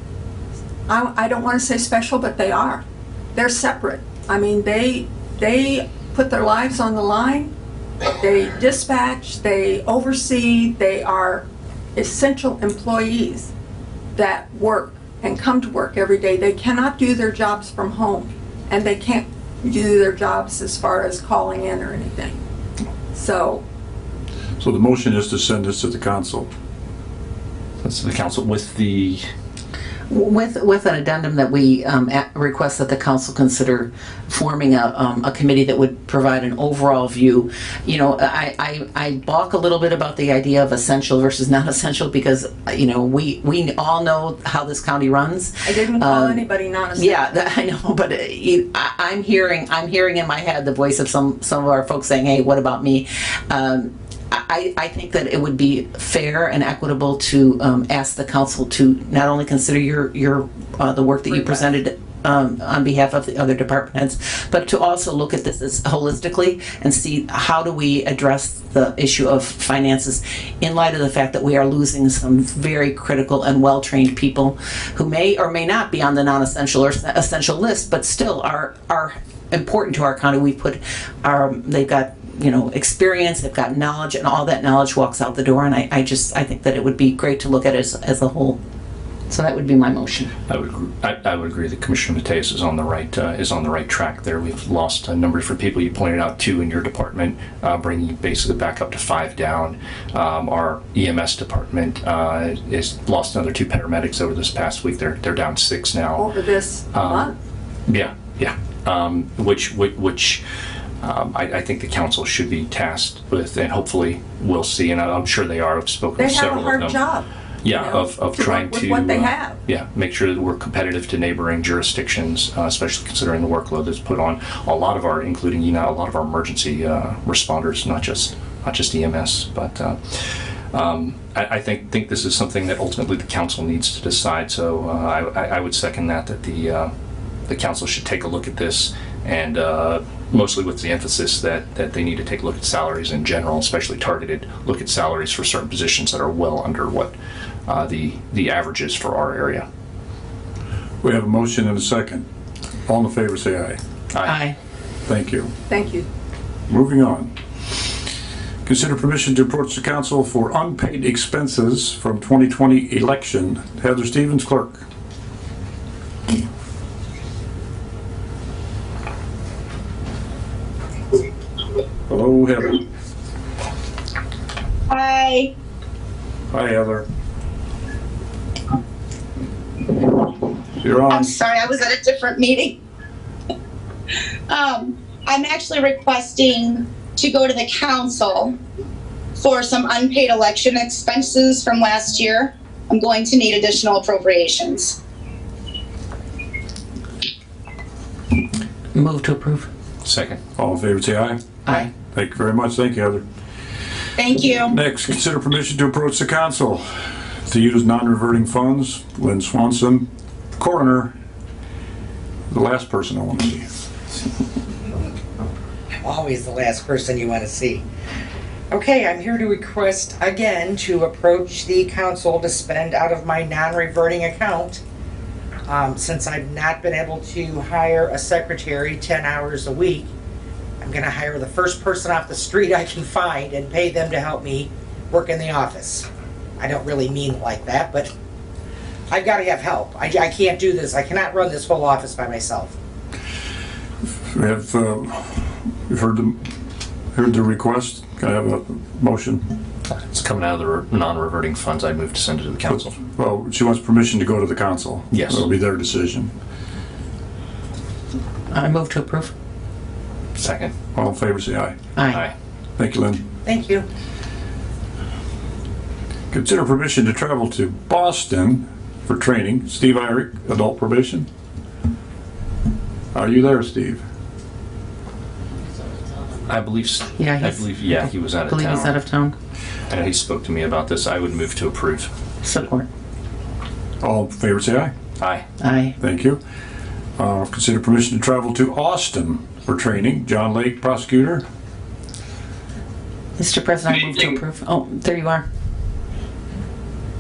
I, I don't want to say special, but they are. They're separate. I mean, they, they put their lives on the line. They dispatch, they oversee, they are essential employees that work and come to work every day. They cannot do their jobs from home and they can't do their jobs as far as calling in or anything. So, So the motion is to send this to the council. That's the council with the, With, with an addendum that we um, a- request that the council consider forming a, um, a committee that would provide an overall view. You know, I, I, I balk a little bit about the idea of essential versus non-essential because, you know, we, we all know how this county runs. I didn't call Um, anybody non-essential. Yeah, that, I know, but uh, you, I, I'm hearing, I'm hearing in my head the voice of some, some of our folks saying, "Hey, what about me?" Um, I, I think that it would be fair and equitable to um, ask the council to not only consider your your uh, the work that you presented. Um, on behalf of the other departments, but to also look at this as holistically and see how do we address the issue of finances in light of the fact that we are losing some very critical and well-trained people who may or may not be on the non-essential or s- essential list, but still are, are important to our county. We put our, they've got, you know, experience, they've got knowledge, and all that knowledge walks out the door. And I, I just, I think that it would be great to look at it as, as a whole. So that would be my motion. I would, gr- I, I would agree that Commissioner Mateus is on the right, uh, is on the right track there. We've lost a number for people. You pointed out two in your department, uh, bringing you basically back up to five down. Um, our EMS department, uh, is lost another two paramedics over this past week. They're, they're down six now. over this Um, month. Yeah, yeah. Um, which, which, which um, I, I think the council should be tasked with, and hopefully we'll see. And I'm sure they are. I've spoken They to have a several of them. hard job. Yeah, you know, of, of to work trying with to. what they uh, have. Yeah, make sure that we're competitive to neighboring jurisdictions, uh, especially considering the workload that's put on a lot of our, including, you know, a lot of our emergency uh, responders, not just, not just EMS, but uh, um, I, I think, think this is something that ultimately the council needs to decide, so uh, I, I- I would second that, that the, uh, the council should take a look at this, and uh, mostly with the emphasis that, that they need to take a look at salaries in general, especially targeted, look at salaries for certain positions that are well under what uh, the, the average is for our area. We have a motion and a second. All in favor, say aye. Aye. Thank you. Thank you. Moving on. Consider permission to approach the council for unpaid expenses from 2020 election. Heather Stevens, clerk. Hello, Heather. Hi. Hi, Heather. You're on. I'm sorry, I was at a different meeting. Um, I'm actually requesting to go to the council for some unpaid election expenses from last year. I'm going to need additional appropriations. Move to approve. Second. All in favor, say aye. Aye. Thank you very much. Thank you, Heather. Thank you. Next, consider permission to approach the council to use non-reverting funds. Lynn Swanson, coroner, the last person I want to see. always the last person you want to see. Okay, I'm here to request again to approach the council to spend out of my non-reverting account. Um, since I've not been able to hire a secretary ten hours a week, I'm gonna hire the first person off the street I can find and pay them to help me work in the office. I don't really mean it like that, but I've gotta have help. I, I can't do this. I cannot run this whole office by myself. We have, uh, you've heard the, heard the request. Can I have a motion? It's coming out of the re- non-reverting funds. I move to send it to the council. Well, she wants permission to go to the council. Yes. It'll be their decision. I move to approve. Second. All in favor, say aye. Aye. Aye. Thank you, Lynn. Thank you. Consider permission to travel to Boston for training. Steve Irick, adult probation. Are you there, Steve? I believe, s- Yeah, I he's- believe, yeah, he was out of town. Believe he's out of town. I know he spoke to me about this. I would move to approve. Support. All in favor, say aye. Aye. Aye. Thank you. Uh, Consider permission to travel to Austin for training. John Lake, prosecutor. Mr. President, I move to approve. Oh, there you are.